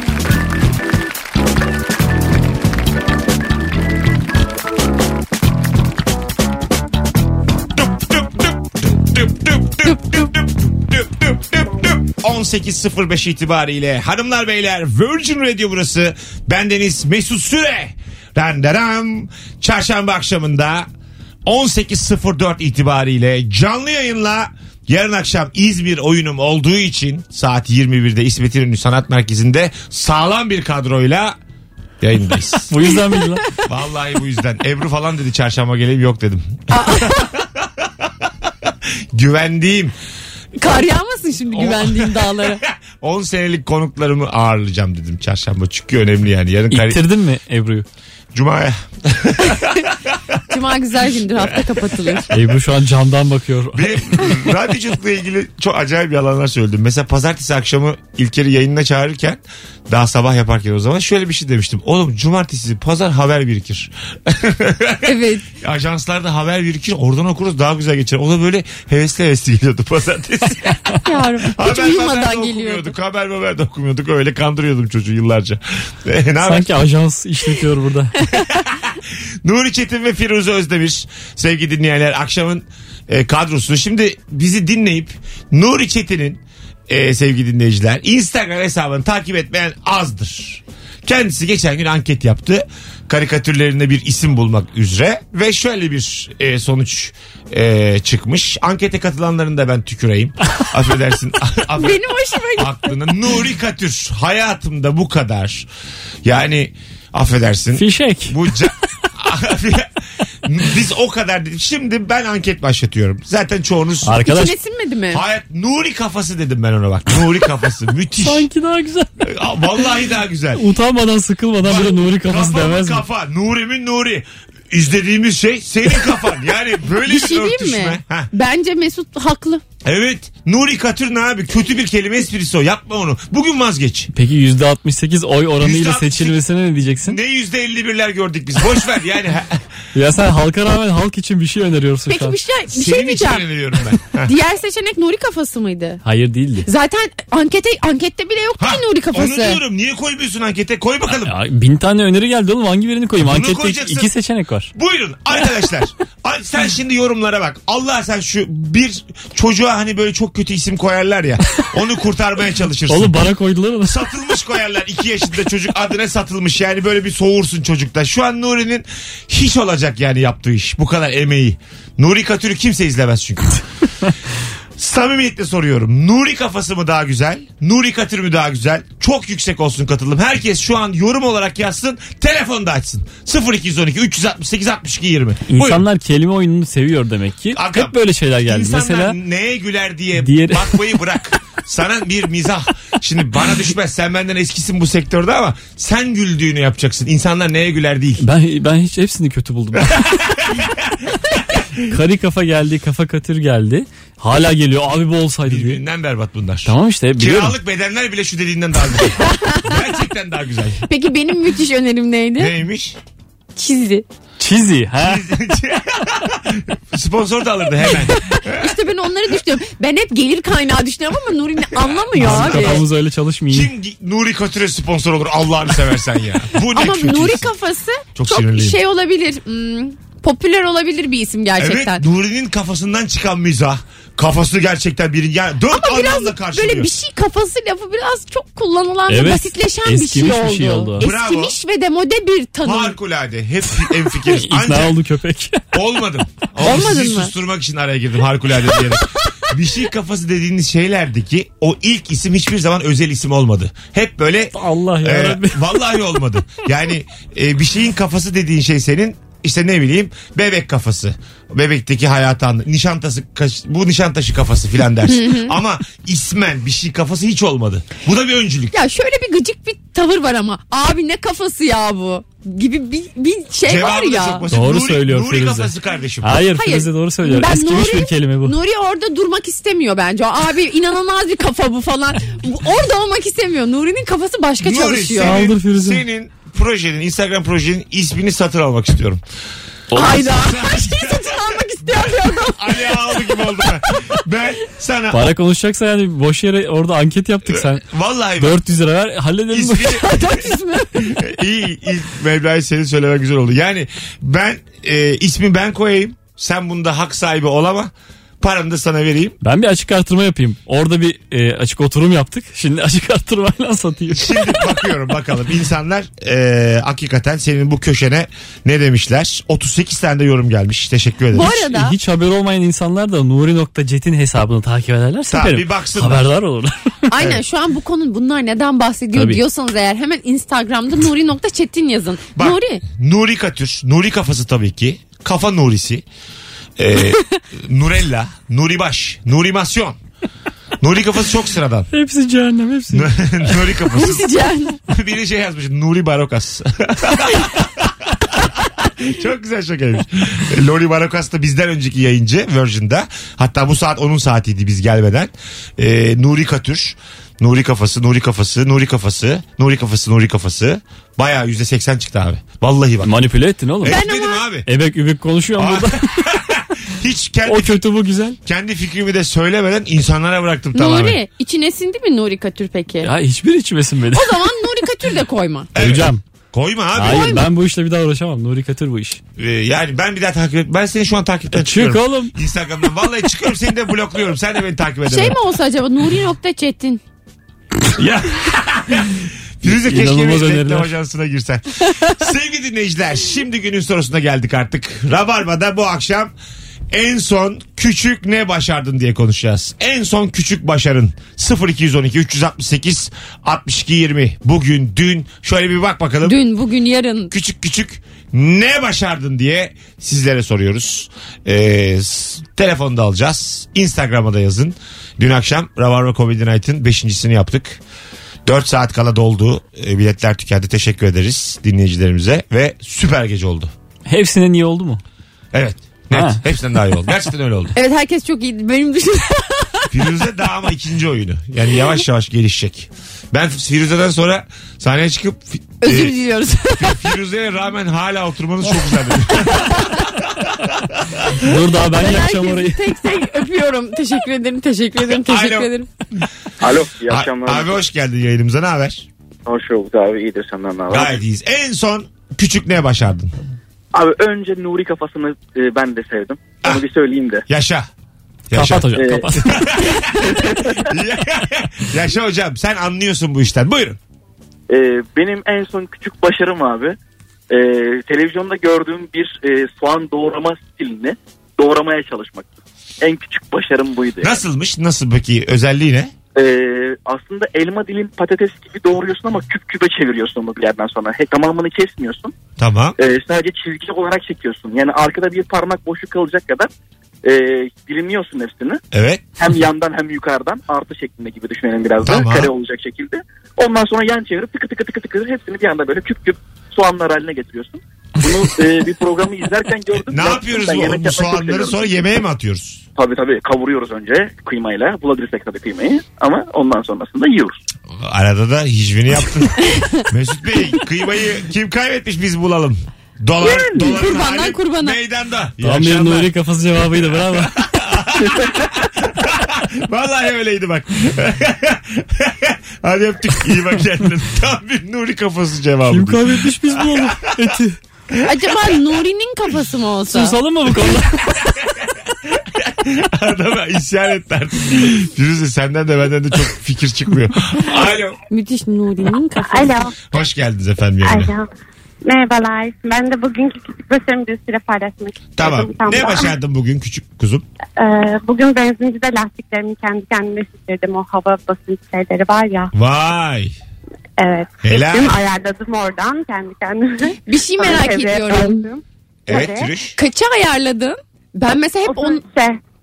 ...18.05 itibariyle... ...hanımlar beyler Virgin Radio burası... ...bendeniz Mesut Süre... ...renderem... ...çarşamba akşamında... 18.04 itibariyle canlı yayınla yarın akşam İzmir oyunum olduğu için saat 21'de İsmet İnönü Sanat Merkezi'nde sağlam bir kadroyla yayındayız. Bu yüzden miydi lan? Vallahi bu yüzden. Ebru falan dedi çarşamba geleyim yok dedim. Güvendiğim Kar yağmasın şimdi güvendiğim dağlara. 10 senelik konuklarımı ağırlayacağım dedim çarşamba. Çünkü önemli yani. Yarın kar- İttirdin mi Ebru'yu? Cuma'ya. Cuma güzel gündür hafta kapatılır. Ebru şu an camdan bakıyor. Benim radyoculukla ilgili çok acayip yalanlar söyledim. Mesela pazartesi akşamı İlker'i yayınına çağırırken daha sabah yaparken o zaman şöyle bir şey demiştim. Oğlum cumartesi pazar haber birikir. Evet. Ajanslarda haber birikir oradan okuruz daha güzel geçer. O da böyle hevesli hevesli geliyordu pazartesi. Yavrum. Hiç uyumadan geliyordu. Haber haber de okumuyorduk. Öyle kandırıyordum çocuğu yıllarca. Ne? Sanki ajans işletiyor burada. Nuri Çetin ve Firuze Özdemir sevgili dinleyenler akşamın e, kadrosu. Şimdi bizi dinleyip Nuri Çetin'in e, sevgili dinleyiciler Instagram hesabını takip etmeyen azdır. Kendisi geçen gün anket yaptı. Karikatürlerinde bir isim bulmak üzere ve şöyle bir e, sonuç e, çıkmış. Ankete katılanların da ben tüküreyim. Affedersin. Benim hoşuma gitti. Aklına Nuri Katür hayatımda bu kadar. Yani affedersin. Fişek. Bu ca- Biz o kadar dedik. Şimdi ben anket başlatıyorum. Zaten çoğunuz Arkadaş İçine sinmedi mi? Hayat Nuri kafası dedim ben ona bak. Nuri kafası müthiş. sanki daha güzel. Vallahi daha güzel. Utanmadan sıkılmadan böyle Nuri kafası Kafamın demez mi? kafa. Nuri'min Nuri. İzlediğimiz şey senin kafan. Yani böyle Bir bir, şey diyeyim örtüşme. mi? Heh. Bence Mesut haklı. Evet. Nuri Katür ne abi? Kötü bir kelime esprisi o. Yapma onu. Bugün vazgeç. Peki %68 oy oranıyla %68 seçilmesine ne diyeceksin? Ne yüzde elli birler gördük biz. Boş ver yani. Ya sen halka rağmen halk için bir şey öneriyorsun şu Peki an. bir şey, bir şey Senin için diyeceğim. öneriyorum ben. Diğer seçenek Nuri kafası mıydı? Hayır değildi. Zaten ankete ankette bile yoktu ki Nuri kafası. Onu diyorum. Niye koymuyorsun ankete? Koy bakalım. Ya, bin tane öneri geldi oğlum hangi birini koyayım? Bunu Ankette koyacaksın. iki seçenek var. Buyurun arkadaşlar. Ay, sen şimdi yorumlara bak. Allah sen şu bir çocuğa hani böyle çok kötü isim koyarlar ya. Onu kurtarmaya çalışırsın. Oğlum bana koydular onu. Satılmış koyarlar. iki yaşında çocuk adına satılmış. Yani böyle bir soğursun çocukta. Şu an Nuri'nin hiç olacak yani yaptığı iş. Bu kadar emeği. Nuri Katür'ü kimse izlemez çünkü. Samimiyetle soruyorum. Nuri kafası mı daha güzel? Nuri Katür mü daha güzel? Çok yüksek olsun katılım. Herkes şu an yorum olarak yazsın. Telefonda açsın. 0212 368 62 20. Buyurun. İnsanlar kelime oyununu seviyor demek ki. Aga, Hep böyle şeyler geldi. İnsanlar Mesela neye güler diye Diğeri- bakmayı bırak. Sana bir mizah. Şimdi bana düşmez. Sen benden eskisin bu sektörde ama sen güldüğünü yapacaksın. İnsanlar neye güler değil. ben ben hiç hepsini kötü buldum. Kari kafa geldi, kafa katır geldi. Hala geliyor abi bu olsaydı diye. Birbirinden berbat bunlar. Tamam işte biliyorum. Kiralık bedenler bile şu dediğinden daha güzel. Gerçekten daha güzel. Peki benim müthiş önerim neydi? Neymiş? Çizi. Çizi ha. Sponsor da alırdı hemen. İşte ben onları düşünüyorum. Ben hep gelir kaynağı düşünüyorum ama Nuri anlamıyor Bizim abi. kafamız öyle çalışmıyor. Kim gi- Nuri Katür'e sponsor olur Allah'ını seversen ya. Bu ne Ama kötü Nuri kafası Çok çok, sinirliyim. şey olabilir. hmm, popüler olabilir bir isim gerçekten. Evet Nuri'nin kafasından çıkan mizah. Kafası gerçekten birinci. Yani dört Ama biraz karşılıyor. böyle bir şey kafası lafı biraz çok kullanılan ve Evet, basitleşen bir şey eskimiş oldu. bir şey oldu. Bravo. Eskimiş ve demode bir tanım. Harikulade. Hep en fikiriz. İkna Ancak oldu köpek. olmadım. Ama Olmadın sizi mı? susturmak için araya girdim harikulade diyerek. bir şey kafası dediğiniz şeylerdi ki o ilk isim hiçbir zaman özel isim olmadı. Hep böyle Allah ya e, Rabbi. vallahi olmadı. Yani e, bir şeyin kafası dediğin şey senin işte ne bileyim bebek kafası. Bebekteki hayatı anlı. Nişantası kaş- bu nişantaşı kafası filan dersin. Ama ismen bir şey kafası hiç olmadı. Bu da bir öncülük. Ya şöyle bir gıcık bir tavır var ama. Abi ne kafası ya bu? Gibi bir, bir şey var Cevabı da ya. çok basit. Doğru Nuri, söylüyor Nuri Firuze. kafası kardeşim. Hayır, Hayır. Firuze doğru söylüyor. Ben Eskimiş Nuri- bir kelime bu. Nuri orada durmak istemiyor bence. O Abi inanılmaz bir kafa bu falan. Bu- Orada olmak istemiyor. Nuri'nin kafası başka Nuri çalışıyor. senin, Saldır Firuze. senin projenin Instagram projenin ismini satın almak istiyorum. Hayda. Her şeyi satın almak bir adam. Ali Ağaoğlu gibi oldum ben. Ben sana Para konuşacaksa yani boş yere orada anket yaptık sen. vallahi 400 lira ver halledelim. ismini iyi, iyi Mevla'yı senin söylemen güzel oldu. Yani ben e, ismi ben koyayım. Sen bunda hak sahibi olama. Paranı da sana vereyim. Ben bir açık artırma yapayım. Orada bir e, açık oturum yaptık. Şimdi açık artırmayla satayım. Şimdi bakıyorum bakalım insanlar e, hakikaten senin bu köşene ne demişler? 38 tane de yorum gelmiş. Teşekkür ederiz. Bu arada Hiç haberi olmayan insanlar da nuri.jet'in hesabını takip ederlerse Tamam, bir baksınlar. haberdar olurlar. aynen şu an bu konu bunlar neden bahsediyor Tabii. diyorsanız eğer hemen Instagram'da nuri.çetin yazın. Bak, Nuri Nuri Katür. Nuri kafası tabii ki. Kafa Nurisi. E, Nurella. Nuri Baş. Nurimasyon. Nuri kafası çok sıradan. hepsi cehennem hepsi. Nuri kafası. Hepsi cehennem. Biri şey yazmış. Nuri Barokas. Çok güzel şakaymış. Lori Barokas da bizden önceki yayıncı Virgin'da. Hatta bu saat onun saatiydi biz gelmeden. Ee, Nuri Katür. Nuri kafası, Nuri kafası, Nuri kafası, Nuri kafası, Nuri kafası. Bayağı yüzde seksen çıktı abi. Vallahi bak. Manipüle ettin oğlum. Etmedim abi. Ebek übek konuşuyorum Aa, burada. Hiç O kendi, kötü bu güzel. kendi fikrimi de söylemeden insanlara bıraktım tamamen. Nuri içine sindi mi Nuri Katür peki? Ya hiçbir içmesin beni. O zaman Nuri Katür de koyma. Hocam. Koyma abi. Hayır ben bu işle bir daha uğraşamam. Nuri Katır bu iş. Ee, yani ben bir daha takip et. Ben seni şu an takipten Çık çıkıyorum. oğlum. Instagram'dan. Vallahi çıkıyorum seni de blokluyorum. Sen de beni takip edemem. Şey mi olsa acaba Nuri.çetin? Ya. Firuze keşke öneriler. ajansına girsen. Sevgili dinleyiciler şimdi günün sorusuna geldik artık. Rabarba'da bu akşam en son küçük ne başardın diye konuşacağız. En son küçük başarın 0212 368 62 20 bugün dün şöyle bir bak bakalım. Dün, bugün, yarın. Küçük küçük ne başardın diye sizlere soruyoruz. Ee, telefonda alacağız. Instagram'a da yazın. Dün akşam Ravarva Comedy Night'ın beşincisini yaptık. 4 saat kala doldu. Ee, biletler tükendi. Teşekkür ederiz dinleyicilerimize. Ve süper gece oldu. Hepsinin iyi oldu mu? Evet. Net. Ha. Hepsinden daha iyi oldu. Gerçekten öyle oldu. Evet herkes çok iyiydi. Benim dışında. Firuze daha ama ikinci oyunu. Yani yavaş yavaş gelişecek. Ben Firuze'den sonra sahneye çıkıp Özür e, diliyoruz. Firuze'ye rağmen hala oturmanız çok güzel. Dur daha ben yapacağım orayı. Tek tek öpüyorum. Teşekkür ederim, teşekkür ederim, teşekkür Alo. ederim. Alo iyi akşamlar. Abi hoş geldin yayınımıza. Ne haber? Hoş bulduk abi iyidir senden ne haber? Gayet iyiyiz. En son küçük ne başardın? Abi önce Nuri kafasını e, ben de sevdim. Onu Ah. bir söyleyeyim de. Yaşa. Yaşa. Kapat hocam Ee, kapat. Yaşa hocam sen anlıyorsun bu işten. Buyurun. E, benim en son küçük başarım abi. E, televizyonda gördüğüm bir e, soğan doğrama stilini doğramaya çalışmaktı. En küçük başarım buydu. yani. Nasılmış? Nasıl peki? Özelliği ne? E, aslında elma dilin patates gibi doğruyorsun ama küp küpe çeviriyorsun onu bir yerden sonra. He, tamamını kesmiyorsun. Tamam. E, sadece çizgi olarak çekiyorsun. Yani arkada bir parmak boşluk kalacak kadar e, dilimliyorsun hepsini. Evet. Hem yandan hem yukarıdan artı şeklinde gibi düşünelim biraz da Tamam. kare olacak şekilde. Ondan sonra yan çevirip tıkı tıkı tıkı tıkı hepsini bir anda böyle küp küp soğanlar haline getiriyorsun. Bunu e, bir programı izlerken gördüm. Ne Ya, yapıyoruz ben bu, yemek bu soğanları sonra yemeğe mi atıyoruz? Tabii tabii kavuruyoruz önce kıymayla. Bulabilirsek tabii kıymayı ama ondan sonrasında yiyoruz. Arada da hicvini yaptın. Mesut Bey kıymayı kim kaybetmiş biz bulalım. Dolar, doların Kurbandan hali kurbana. Meydanda. Tam bir. Nuri kafası cevabıydı bravo. Vallahi öyleydi bak. Hadi öptük. İyi bak kendine. Tam bir Nuri kafası cevabı. Kim kaybetmiş biz bu oğlum? Eti. Acaba Nuri'nin kafası mı olsa? Susalım mı bu konuda? Adama isyan etti artık. Firuze senden de benden de çok fikir çıkmıyor. Alo. Müthiş Nuri'nin kafası. Alo. Hoş geldiniz efendim yayına. Alo. Merhabalar. Ben de bugünkü küçük başarımı bir süre paylaşmak istedim. Tamam. Tam Ne da. başardın bugün küçük kuzum? Ee, bugün benzincide lastiklerimi kendi kendime şişirdim. O hava basınç şeyleri var ya. Vay. Evet. Helal. Ayarladım oradan kendi kendime. Bir şey merak ediyorum. Evet. Firuş. Kaça ayarladın? Ben mesela hep on, 33'e.